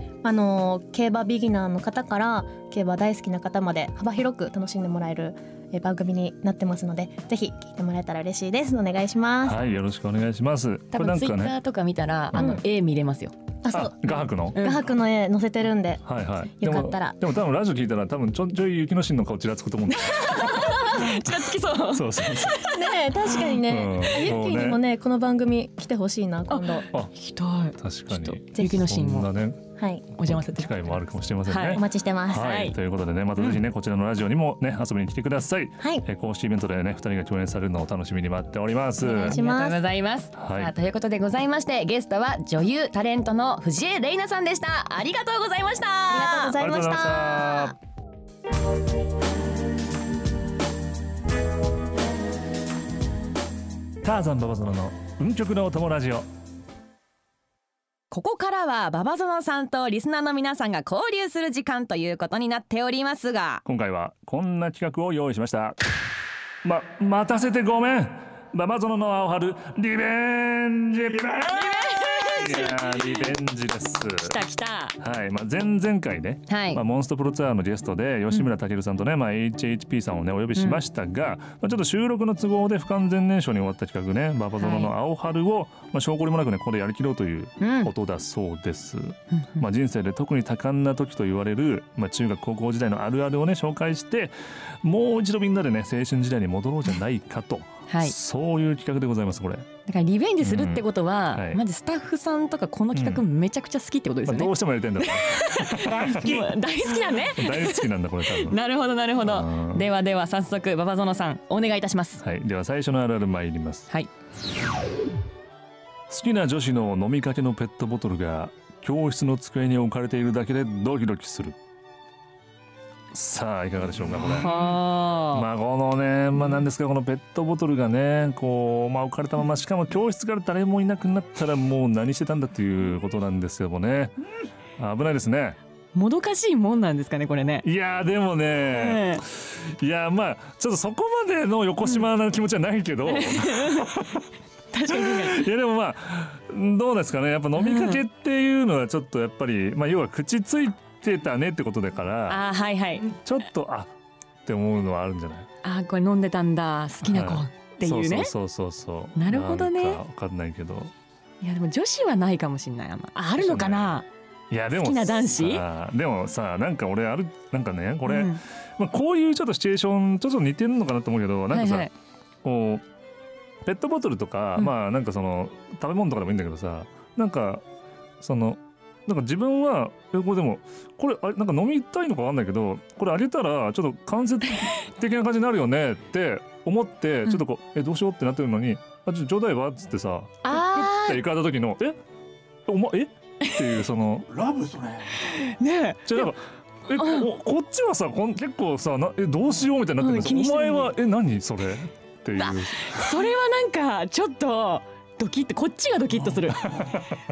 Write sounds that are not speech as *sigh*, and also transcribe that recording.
あのー競馬ビギナーの方から競馬大好きな方まで幅広く楽しんでもらえる、えー番組になってますのでぜひ聞いてもらえたら嬉しいですお願いします。はい、よろしくお願いします多これな分んツイかッタねーとか見たら、うんあの絵見れますよ。あそうあ画伯の、うん画伯の絵載せてる *laughs* んではいはいよかったらでもでも多分ラジオ聞いたら多分ちょちょい雪の神の顔ちらつくと思うんだよ *laughs* ちらつきそう。そうそうそねえ確かにう、ね、うんゆっきーにもねこの番組来てほしいな今度ひどい。そうね確かちょっにと雪のシーンそんなもねはいお邪魔させて機会もあるかもしれませんね、はいお待ちしてますはい、はいということでねまたぜひね、こちらのラジオにもね遊びに来てください、はいえー、公式イベントでね二人が共演されるのを楽しみに待っておりますお願いしありがとまうごすざいます。はいさあということでございましてゲストは女優タレントの藤江玲奈さんでした。ありがとうございました。ありがとうございましたありがとうございましたターザンババゾノの運極のお友ラジオここからはババゾノさんとリスナーの皆さんが交流する時間ということになっておりますが今回はこんな企画を用意しましたま待たせてごめんババゾノの青春リベンジリベンジいやーリベンジです来た来たはい、まあ、前々回ね、はいまあ、モンストプロツアーのゲストで吉村健さんとね、まあ、HHP さんをねお呼びしましたが、まあ、ちょっと収録の都合で不完全燃焼に終わった企画ね「ババゾノの青春を」まあ、証拠りもなくねここでやりきろうといううんことだそうです。まあ、人生で特に多感な時と言われる、まあ、中学高校時代のあるあるをね紹介してもう一度みんなでね青春時代に戻ろうじゃないかと、はいそういう企画でございますこれ。だからリベンジするってことは、うんはいまずスタッフさんとかこの企画うめちゃくちゃ好きってことですまあ、よね、どうしてもやりたいんだ *laughs* ろうなもう大好きだ *laughs* ね大好きなんだこれ多分。なるほどなるほうどんではでは早速ババゾノさんお願いいたしますはい、では最初のあるある参ります。はい好きな女子の飲みかけのペットボトルが教室の机に置かれているだけでドキドキするさあいかがでしょうかこれはあ、まあこのねまあ何ですかこのペットボトルがねこうまあ置かれたまましかも教室から誰もいなくなったらもう何してたんだっていうことなんですけどもね危ないですねもどかしいもんなんですかねこれねいやーでもねええいやーまあちょっとそこまでの横島な気持ちはないけど、確かに確 *laughs* かに *laughs* いやでもまあどうですかねやっぱ飲みかけっていうのはちょっとやっぱり、まあ要は口ついてたねってことだからあーはいはいちょっとあって思うのはあるんじゃないあーこれ飲んでたんだ好きな子はっていうね、そうそうそうそうなるほどねなんかわかんないけどいやでも女子はないかもしれないあんまああるのかないやでも好きな男子さでもさなんか俺あるなんかねここれ、まあ、こういうちょっとシチュエーションちょっと似てるのかなと思うけどなんかさ、はいはいこうペットボトルとか、うんまあなんかその食べ物とかでもいいんだけどさなんかそのなんか自分はえこれでもこれあれなんか飲みたいのかわかんないけどこれあげたらちょっと間接的な感じになるよねって思ってうんちょっとこう、えどうしようってなってるのに「あちょっとちょうだいわ」っつってさあって行かれた時の「えお前えっていうそのラブそれ。あねじゃなんか。えここっちはさこん結構さなえどうしようみたいになってるけど、うん気にしておる前はえ何それっていうわそれはなんかちょっとドキッとこっちがドキッと *laughs* する